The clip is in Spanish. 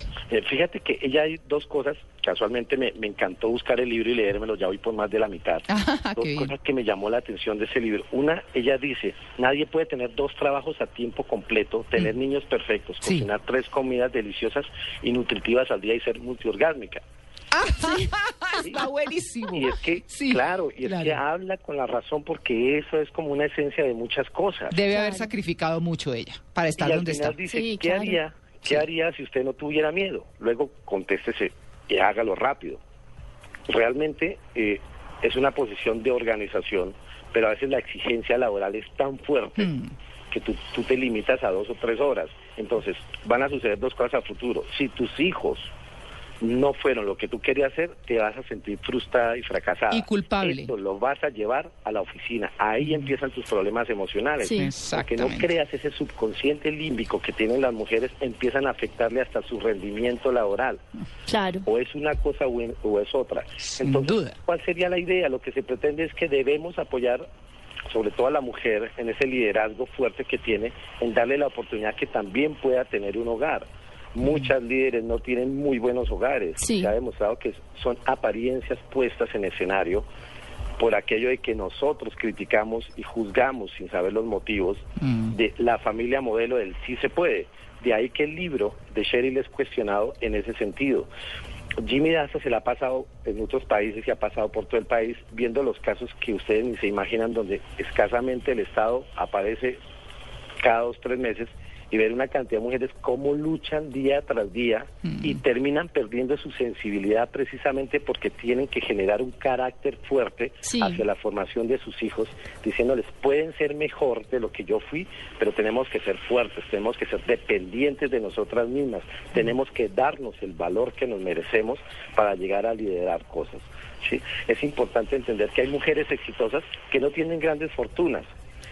Eh, fíjate que ella hay dos cosas, casualmente me, me encantó buscar el libro y leérmelo, ya voy por más de la mitad. Ah, dos cosas que me llamó la atención de ese libro. Una, ella dice, nadie puede tener dos trabajos a tiempo completo, tener niños perfectos, Mm. Sí. cocinar tres comidas deliciosas y nutritivas al día y ser multiorgásmica. Está buenísimo. Y es que, Sí, claro, y es claro. que habla con la razón porque eso es como una esencia de muchas cosas. Debe haber sacrificado mucho ella para estar y al donde final está. dice, Sí, ¿qué claro. haría? ¿Qué haría si usted no tuviera miedo? Luego contéstese y hágalo rápido. Realmente eh, es una posición de organización, pero a veces la exigencia laboral es tan fuerte Mm. que tú, tú te limitas a dos o tres horas. Entonces, van a suceder dos cosas a futuro. Si tus hijos no fueron lo que tú querías hacer, te vas a sentir frustrada y fracasada. Y culpable. Esto lo vas a llevar a la oficina. Ahí empiezan tus problemas emocionales. Sí. Porque no creas ese subconsciente límbico que tienen las mujeres, empiezan a afectarle hasta su rendimiento laboral. Claro. O es una cosa o es otra. Sin Entonces, duda. ¿cuál sería la idea? Lo que se pretende es que debemos apoyar sobre todo a la mujer en ese liderazgo fuerte que tiene, en darle la oportunidad que también pueda tener un hogar. Muchas líderes no tienen muy buenos hogares. Sí. Se ha demostrado que son apariencias puestas en escenario por aquello de que nosotros criticamos y juzgamos sin saber los motivos Mm. de la familia modelo del sí se puede. De ahí que el libro de Cheryl es cuestionado en ese sentido. Jimmy Daza se la ha pasado en otros países y ha pasado por todo el país viendo los casos que ustedes ni se imaginan donde escasamente el Estado aparece cada dos, tres meses y ver una cantidad de mujeres cómo luchan día tras día y terminan perdiendo su sensibilidad precisamente porque tienen que generar un carácter fuerte Sí. hacia la formación de sus hijos, diciéndoles pueden ser mejor de lo que yo fui, pero tenemos que ser fuertes, tenemos que ser dependientes de nosotras mismas, tenemos que darnos el valor que nos merecemos para llegar a liderar cosas. ¿sí? Es importante entender que hay mujeres exitosas que no tienen grandes fortunas,